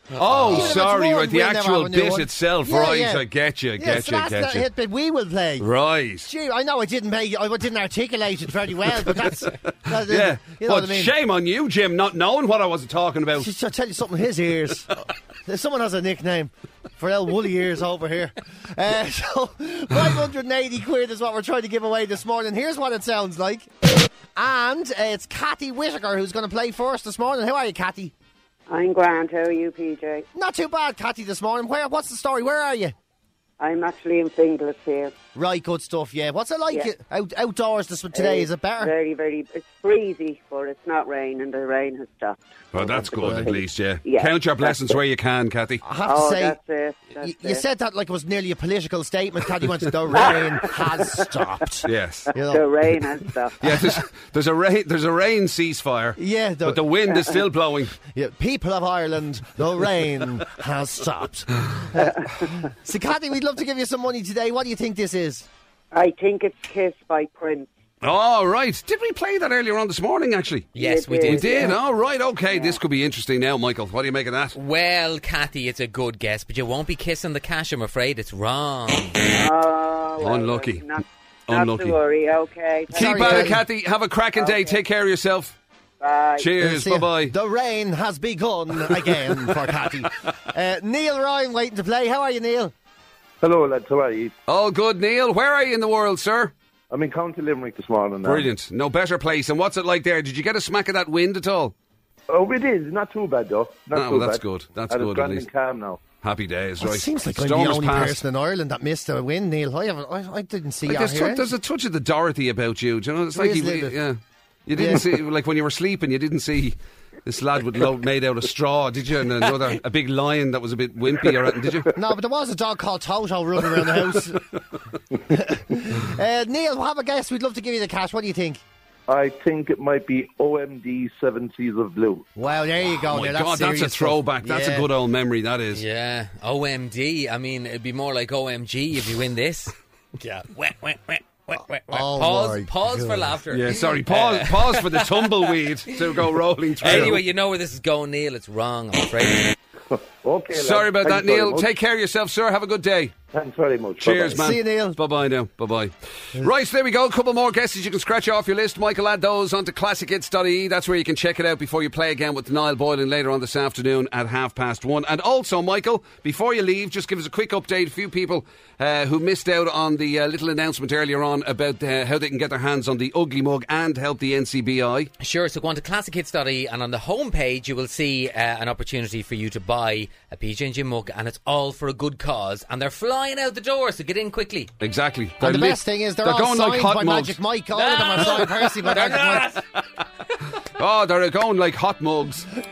Oh, Even if it's sorry, one, right? The we'll never have actual a new bit one. itself, Yeah, right? yeah. I get you, Yeah, get it's the you, last get you. hit bit we will play. Right. Gee, I know I didn't make, I didn't articulate it very well, but that's, that's Yeah. Oh, You know but what I mean? shame on you, Jim, not knowing what I was talking about. Just- I'll tell you something, his ears. If someone has a nickname for El Woolly Ears over here. Uh, so, 580 quid is what we're trying to give away this morning. Here's what it sounds like. And uh, it's Cathy Whittaker who's going to play for us this morning. How are you, Cathy? I'm grand. How are you, PJ? Not too bad, Cathy, this morning. Where? What's the story? Where are you? I'm actually in Finglas here. Right, good stuff, yeah. What's it like Yeah. out, outdoors this today? Is it better? Very, very. It's breezy, but it's not rain, and the rain has stopped. Well, So that's a good, at thing. least, yeah. Yeah. Count your blessings where you can, Kathy. I have Oh, to say, that's it. That's you, it. you said that like it was nearly a political statement, Cathy. Went, the rain has stopped. Yes. You know. the rain has stopped. Yeah, there's, there's a rain there's a rain ceasefire. Yeah, the- but the wind is still blowing. Yeah, people of Ireland, the rain has stopped. Uh, so, Cathy, we'd love to give you some money today. What do you think this is? I think it's Kiss by Prince. All right, did we play that earlier on this morning? Actually, Yes, we did. we did. All right, okay, this could be interesting now, Michael. What do you make of that? Well, Kathy, it's a good guess, but you won't be kissing the cash, I'm afraid. It's wrong. Oh, well, Unlucky. Not, not Unlucky. to worry. Okay. Keep Sorry, at it, Daddy. Kathy. Have a cracking day. Take care of yourself. Bye. Cheers. See ya. Bye bye. The rain has begun again for Cathy. Uh, Neil Ryan waiting to play. How are you, Neil? Hello, lads. How are you? Oh, All good, Neil. Where are you in the world, sir? I'm in County Limerick this morning. now. Brilliant. No better place. And what's it like there? Did you get a smack of that wind at all? Oh, it is. Not too bad, though. Not Ah, too well, that's bad. good. That's and good, at It's grand least. and calm now. Happy days, right? It seems like Storm I'm the has only passed. person in Ireland that missed a win, Neil. I haven't. I, I didn't see Like, you there's, here. tou- there's a touch of the Dorothy about you. Do you know, it's There like you, is a little bit. yeah, you didn't Yeah. see like when you were sleeping, you didn't see this lad with load made out of straw, did you? And another a big lion that was a bit wimpy, or anything, did you? No, but there was a dog called Toto running around the house. uh, Neil, have a guess. We'd love to give you the cash. What do you think? I think it might be OMD Seven Seas of Blue. Well, there you go. Oh my Neil. God, that's a serious throwback. stuff. That's Yeah. a good old memory. That is. Yeah, OMD. I mean, it'd be more like OMG if you win this. Yeah. Wah, wah, wah, wah, wah, wah. Oh pause my pause for God. laughter. Yeah, sorry. Pause. Pause for the tumbleweed to go rolling through. Anyway, you know where this is going, Neil. It's wrong, I'm afraid. Okay. lad. sorry about that, Thanks very Neil. much. Take care of yourself, sir. Have a good day. Thanks very much. Cheers, Bye-bye. man. See you, Neil. Bye bye now. Bye bye. Right, so there we go. A couple more guesses you can scratch off your list. Michael, add those onto classichits.ie. E. That's where you can check it out before you play again with Niall Boylan later on this afternoon at half past one. And also, Michael, before you leave, just give us a quick update. A few people uh, who missed out on the uh, little announcement earlier on about uh, how they can get their hands on the ugly mug and help the NCBI. Sure, so go on to classichits.ie and on the homepage you will see uh, an opportunity for you to buy a PJ&J mug and it's all for a good cause and they're flying out the door, so get in quickly. Exactly. And the They're lit- best thing is they're, they're all going signed like hot by mugs. Magic Mike. All of them are signed personally by They're Magic Mike. not! Oh, they're going like hot mugs.